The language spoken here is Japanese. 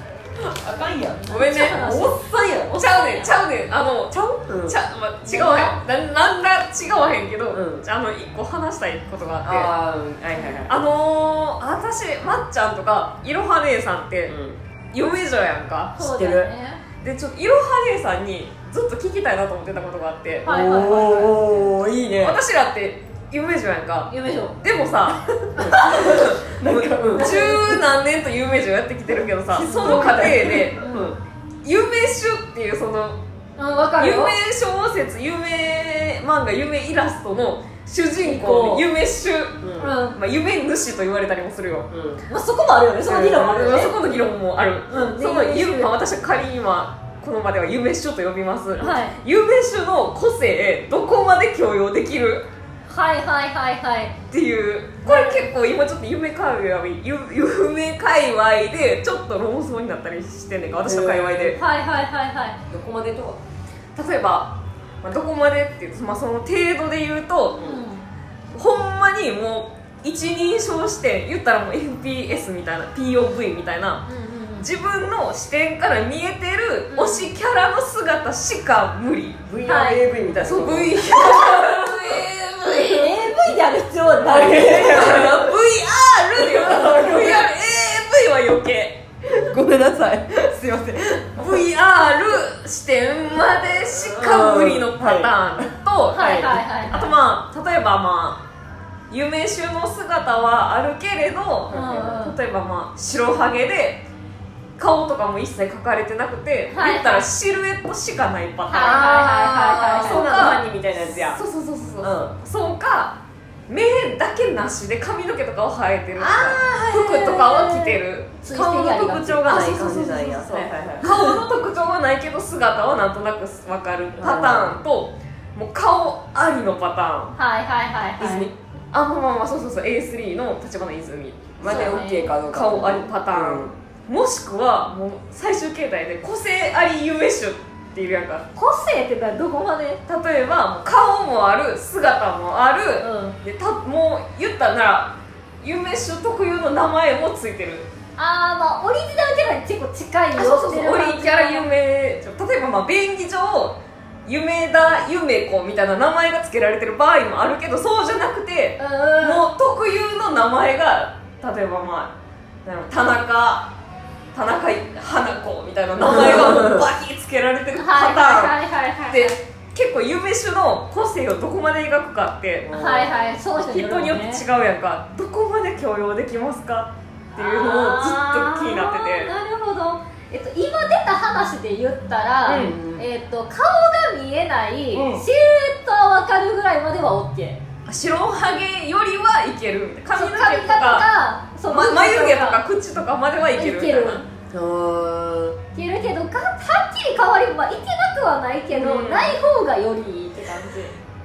あかんやん。ごめんね。おっさんやん。おちゃうねん、ちゃうねん。あの、ちゃう、うんちゃ、まあ、違わへん。なんなんだ、違わへんけど、うんあの、一個話したいことがあって。ああ、はいはいはい。あのー、私、まっちゃんとか、いろは姉さんって、嫁女やんか。そう知ってだるよねで、ちょっと、いろは姉さんに、ずっと聞きたいなと思ってたことがあって。はいはいはいはいおお、いいね。私らって有名人やんか夢女でもさなんか、うん。十何年と有名人をやってきてるけど さうんその過程でうん。有名種っていうそのうん分かる有よ名小説有名漫画有名イラストの主人公こう有名うんうん種、ままあ、有名主と言われたりもするようん。あそこもあるよねその議論もあるようんねそこの議論もある、うんその有名種有まあ私は仮に今この場では有名種と呼びます、はい有名種の個性どこまで許容できるはいはいはいはいっていうこれ結構今ちょっと夢界隈ゆ夢界隈でちょっと論争になったりしてんねんか私の界隈ではいはいはいはいどこまでとは。例えば、まあ、どこまでっていうと、まあ、その程度で言うとううんんほんまにもう一人称して言ったらもう FPS みたいな POV みたいなうんうん自分の視点から見えてる推しキャラの姿しか無理 V. は R. い A. V. みたいな。そう V え AV である必要はない VR よ VRAV は余計ごめんなさい。すいません。 VR 視点までしか無理のパターンと、はいはいはいあとまあ例えばまあ夢集の姿はあるけれど、うんうん例えばまあ白ハゲで顔とかも一切描かれてなくて、はい言ったらシルエットしかないパターン、はいはいはいはいはいそうはいなの、みたいなやつや。そうそうそうそうそう、うそうか目だけなしで髪の毛とかを生えてるとかあーはいはいはい服とかは着てるついて顔やりのが特ち徴がないあそう感そうそうそうじなんやそうはいはいはい顔の特徴はないけど姿はなんとなく分かるパターンともう顔ありのパターンはいはいはいはい泉、あまあまあまあそうそうそう A3 の立花泉までオッケーかどうか。顔ありパターン、もしくはもう最終形態で個性あり夢種っていうやんか個性って言ったらどこまで例えばもう顔もある姿もある、うんでたもう言ったなら夢種特有の名前もついてるあーまあオリジナルキャラに結構近いよっていオうリキャラ夢例えばまあ便宜上夢だ夢子みたいな名前が付けられてる場合もあるけどそうじゃなくて、うんもう特有の名前が例えばまあなんやろ田中田中花子みたいな名前がもうバキつけられてるはいパターンはいはいはいはいで結構夢種の個性をどこまで描くかってうんはいはいその人人によって違ううやんかどこまで許容できますかっていうのをずっと気になっててなるほど、えっと、今出た話で言ったら、うんえっと、顔が見えない、うんシルエットは分かるぐらいまでは OK 白ハゲよりはいけるみたいな髪の毛とかかそうま眉毛とかか口とかまではいけるみたいなうん。いけるけどかはっきり変わりまあいけなくはないけど、うんない方がよりいいって感